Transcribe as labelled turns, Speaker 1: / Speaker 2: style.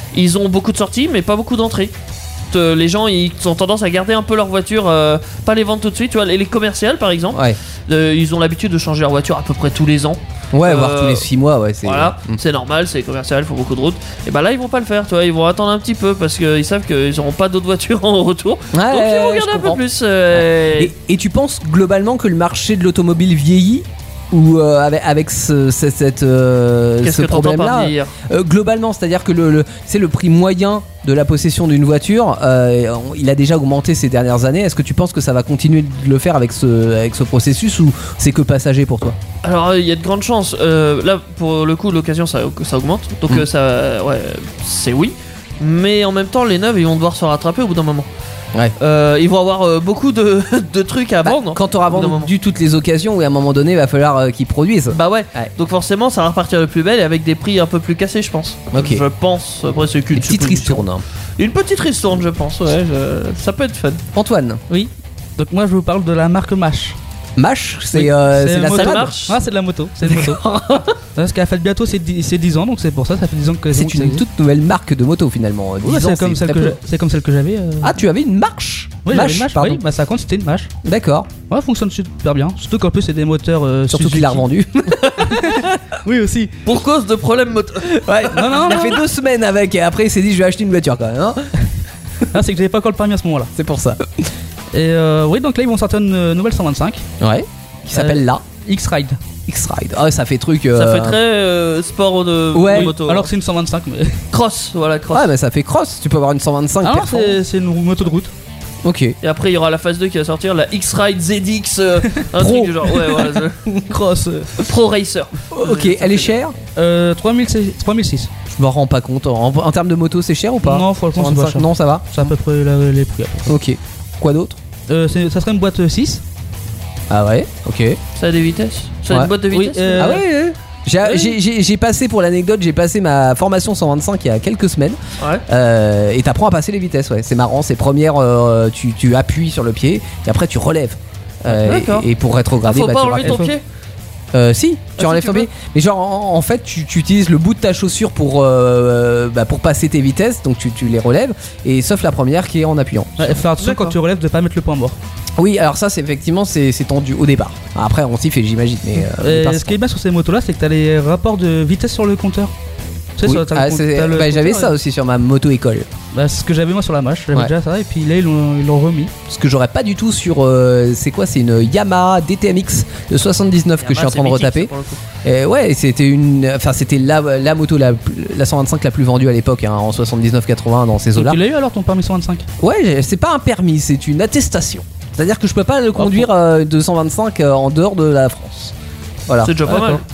Speaker 1: Ils ont beaucoup de sorties, mais pas beaucoup d'entrées. ventes, euh, les gens ils ont tendance à garder un peu leur voiture, euh, pas les vendre tout de suite. Tu vois, les les commerciales par exemple,
Speaker 2: Ouais,
Speaker 1: euh, ils ont l'habitude de changer leur voiture à peu près tous les ans.
Speaker 2: ouais
Speaker 1: Euh,
Speaker 2: voir tous les 6 mois, ouais, c'est.
Speaker 1: Voilà,
Speaker 2: Mm.
Speaker 1: c'est normal, c'est commercial, il faut beaucoup de routes. Et bah là, ils vont pas le faire, tu vois, ils vont attendre un petit peu parce qu'ils savent qu'ils auront pas d'autres voitures en retour.
Speaker 2: Ouais,
Speaker 1: Donc ils vont
Speaker 2: je
Speaker 1: regarder un peu
Speaker 2: comprends.
Speaker 1: plus. euh,
Speaker 2: Et, et tu penses globalement que le marché de l'automobile vieillit ou euh, avec, avec ce, ce- cette, euh,
Speaker 1: Qu'est-ce
Speaker 2: ce
Speaker 1: que t'entends par
Speaker 2: problème-là
Speaker 1: vieillir
Speaker 2: Euh, Globalement, c'est-à-dire que le, le- c'est le prix moyen de la possession d'une voiture, euh, on- il a déjà augmenté ces dernières années. Est-ce que tu penses que ça va continuer de le faire avec ce, avec ce processus ou c'est que passager pour toi
Speaker 1: Alors euh, il y a de grandes chances. Euh, là, pour le coup, l'occasion ça, ça augmente, donc
Speaker 2: Mm.
Speaker 1: euh, ça, ouais, c'est oui. Mais en même temps, les neufs, ils vont devoir se rattraper au bout d'un moment.
Speaker 2: Ouais.
Speaker 1: Euh, ils vont avoir euh, beaucoup de, de trucs à
Speaker 2: Bah,
Speaker 1: vendre.
Speaker 2: Quand tu auras
Speaker 1: Ah au bout d'un moment.
Speaker 2: vendu toutes les occasions, oui, à un moment donné, il va falloir euh, qu'ils produisent.
Speaker 1: Bah ouais.
Speaker 2: Ouais.
Speaker 1: Donc forcément, ça va repartir le plus belle et avec des prix un peu plus cassés, je pense.
Speaker 2: Ok.
Speaker 1: Je pense. Après, c'est qu'une
Speaker 2: Une petite
Speaker 1: supposition.
Speaker 2: ristourne. hein.
Speaker 1: Une petite ristourne, je pense. Ouais, je- ça peut être fun.
Speaker 2: Antoine,
Speaker 3: Oui. Donc moi je vous parle de la marque Mash.
Speaker 2: mâche, c'est
Speaker 3: Oui,
Speaker 2: euh, c'est
Speaker 3: une
Speaker 2: la
Speaker 3: moto.
Speaker 2: salade
Speaker 1: Marche.
Speaker 3: Ah, c'est de la moto. C'est une moto. Parce qu'elle fête bientôt ses 10, ses 10 ans, donc c'est pour ça, ça fait 10 ans que
Speaker 2: C'est
Speaker 3: que ça
Speaker 2: une
Speaker 3: existe.
Speaker 2: toute nouvelle marque de moto finalement.
Speaker 3: Ouais,
Speaker 2: 10 ans,
Speaker 3: c'est comme,
Speaker 2: très
Speaker 3: celle que
Speaker 2: peu.
Speaker 3: j'a- c'est comme celle que j'avais. euh,
Speaker 2: Ah, tu avais une marche
Speaker 3: oui, j'avais
Speaker 2: Mâche,
Speaker 3: une mâche,
Speaker 2: pardon.
Speaker 3: oui, bah 50 c'était une mâche.
Speaker 2: D'accord.
Speaker 3: Ouais, elle fonctionne super bien. Surtout qu'en plus c'est des moteurs. euh,
Speaker 2: Surtout
Speaker 3: Suzuki.
Speaker 2: qu'il l'a revendu.
Speaker 3: Oui aussi.
Speaker 1: Pour cause de problèmes moto.
Speaker 2: ouais, non, non, Il a fait deux semaines avec et après il s'est dit je vais acheter une voiture quand même. hein.
Speaker 3: Ah, c'est que j'avais pas encore le permis à ce moment-là.
Speaker 2: C'est pour ça.
Speaker 3: Et euh, oui, donc là ils vont sortir une euh, nouvelle 125
Speaker 2: Ouais. Qui s'appelle la
Speaker 3: X-Ride.
Speaker 2: X-Ride. Ah, ça fait truc.
Speaker 1: Ça
Speaker 2: euh,
Speaker 1: fait très euh, sport de,
Speaker 2: Ouais.
Speaker 1: de moto. Ah.
Speaker 3: Alors que c'est une 125, mais.
Speaker 1: cross, voilà cross.
Speaker 2: Ouais, mais ça fait cross. Tu peux avoir une 125
Speaker 3: Ah non,
Speaker 2: performant.
Speaker 3: c'est c'est une roue- moto de route.
Speaker 2: Ok.
Speaker 1: Et après, il y aura la phase 2 qui va sortir, la X-Ride ZX, euh, un
Speaker 2: Pro.
Speaker 1: truc du genre. Ouais, voilà, c'est-
Speaker 3: Cross.
Speaker 1: Pro Racer.
Speaker 2: Ok, elle est chère
Speaker 3: Euh, 3006. 3006.
Speaker 2: Je m'en rends pas compte. En, en termes de moto, c'est cher ou pas
Speaker 3: Non, franchement, c'est pas
Speaker 2: 125,
Speaker 3: cher.
Speaker 2: Non, ça va
Speaker 3: C'est à peu près la- les prix. à peu près.
Speaker 2: Ok. Quoi d'autre
Speaker 3: Euh, c'est- ça serait une boîte euh, 6.
Speaker 2: Ah ouais Ok.
Speaker 1: Ça a des vitesses Ça a
Speaker 2: Ouais.
Speaker 1: une boîte de
Speaker 3: Oui,
Speaker 1: vitesse
Speaker 3: euh,
Speaker 2: Ah ouais, ouais. J'ai-
Speaker 1: Ouais.
Speaker 2: j'ai- J'ai j'ai passé pour l'anecdote, j'ai passé ma formation 125 il y a quelques semaines.
Speaker 1: Ouais.
Speaker 2: Euh, et t'apprends à passer les vitesses, ouais. C'est marrant, c'est première, euh, tu, tu appuies sur le pied, et après tu relèves. Euh,
Speaker 1: D'accord.
Speaker 2: et, et pour
Speaker 1: Ah,
Speaker 2: rétrograder,
Speaker 1: Faut
Speaker 2: bah,
Speaker 1: pas
Speaker 2: tu
Speaker 1: enlever
Speaker 2: rappelles.
Speaker 1: ton pied
Speaker 2: Euh, si, tu
Speaker 1: si,
Speaker 2: enlèves
Speaker 1: tu
Speaker 2: ton
Speaker 1: peux.
Speaker 2: pied. Mais genre, en, en fait, tu, tu utilises le bout de ta chaussure pour, euh, bah, pour passer tes vitesses, donc tu, tu les relèves, et sauf la première qui est en appuyant.
Speaker 3: Ouais, faire attention
Speaker 1: D'accord.
Speaker 3: quand tu relèves de pas mettre le point mort.
Speaker 2: Oui, alors ça, c'est effectivement, c'est c'est tendu au départ. Après, on s'y fait, j'imagine. Mais euh, au
Speaker 3: Et
Speaker 2: départ,
Speaker 3: ce qui est bien sur ces motos là, c'est que t'as les rapports de vitesse sur le compteur. Tu sais,
Speaker 2: Oui.
Speaker 3: sur- t'as le
Speaker 2: Ah,
Speaker 3: compte-
Speaker 2: c'est-
Speaker 3: t'as le
Speaker 2: bah, j'avais
Speaker 3: compteur,
Speaker 2: ça aussi sur ma moto école.
Speaker 3: et- Bah, c'est ce que j'avais moi sur la mâche, j'avais
Speaker 2: Ouais.
Speaker 3: déjà ça, et puis là ils l'ont ils l'ont remis.
Speaker 2: Ce que j'aurais pas du tout sur. euh, c'est quoi C'est une Yamaha DTMX de 79 que je suis
Speaker 1: Ah, bah,
Speaker 2: en train de retaper. Et ouais, c'était une. Enfin, c'était la, la moto, la, la 125 la plus vendue à l'époque, hein, en 79-80 dans ces
Speaker 3: Donc,
Speaker 2: eaux-là.
Speaker 3: tu l'as eu alors ton permis 125
Speaker 2: Ouais, j'ai- c'est pas un permis, c'est une attestation. C'est-à-dire que je peux pas le conduire euh, de 125 euh, en dehors de la France. Voilà.
Speaker 1: C'est déjà pas mal.
Speaker 3: D'accord.